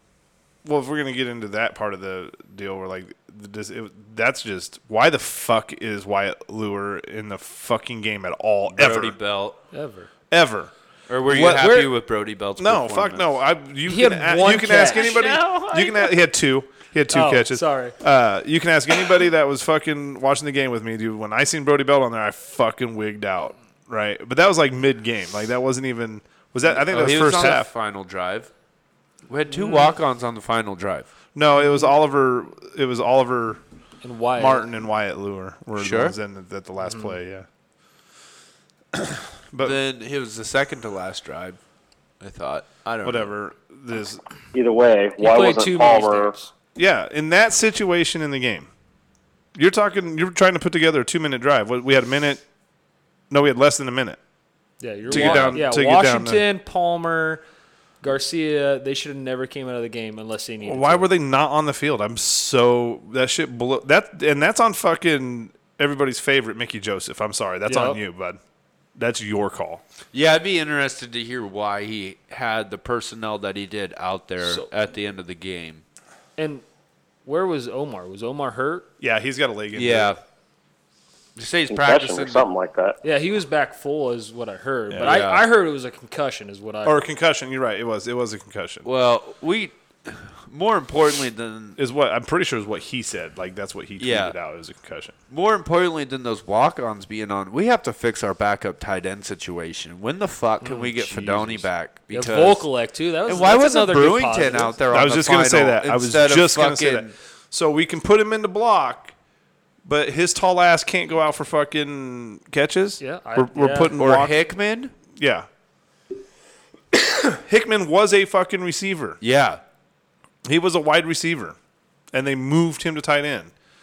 well, if we're gonna get into that part of the deal, where like, the- does it, that's just why the fuck is Wyatt Lure in the fucking game at all Brody ever Belt. Ever. ever? Or were you What- happy where- with Brody Belt's No, fuck performance? no. I you He can had a- one you can ask catch. anybody. No, I you can a- he had two. He had two Oh, catches. sorry. Uh, you can ask anybody that was fucking watching the game with me, dude. When I seen Brody Belt on there, I fucking wigged out, right? But that was like mid game. Like that wasn't even was that I think Oh, that was he first was on half. Mm. The final drive. We had two walk-ons on the final drive. No, it was Oliver it was Oliver And why Martin and Wyatt Lure were Sure. the ones in at the Mm-hmm. last play, yeah. but Then it was the second to last drive. I thought. I don't. whatever. This Either way, He why played wasn't two more Palmer? snaps. Yeah, in that situation in the game, you're talking. You're trying to put together a two minute drive. What- We had a minute. No, we had less than a minute. Yeah, you're To get wa- down- Yeah, to get down Washington, Palmer, Garcia. They should have never came out of the game unless they needed. Why to. were they not on the field? I'm so that shit blew that, and that's on fucking everybody's favorite Mickey Joseph. I'm sorry, that's Yep. on you, bud. That's your call. Yeah, I'd be interested to hear why he had the personnel that he did out there So- at the end of the game. And where was Omar? Was Omar hurt? Yeah, he's got a leg injury. Yeah. You say he's Concussion or practicing. something like that. Yeah, he was back full, is what I heard. but Yeah. I, I heard it was a concussion, is what I. or a concussion. You're right. It was. It was a concussion. Well, we. More importantly than Is what I'm pretty sure is what he said. Like that's what he tweeted Yeah. out. It was a concussion. More importantly than those walk-ons being on, we have to fix our backup tight end situation. When the fuck can we get Oh, Jesus. Fedoni back? yeah, Because Vokalek too. That was. and why that's wasn't another Brewington good positive. out there? On I was the just going to say final that. I was instead of just going to say that. fucking- So we can put him into block, but his tall ass can't go out for fucking catches. Yeah, I- we're, we're yeah. putting Or Walk- Hickman? Yeah, Hickman was a fucking receiver. Yeah, He was a wide receiver, and they moved him to tight end.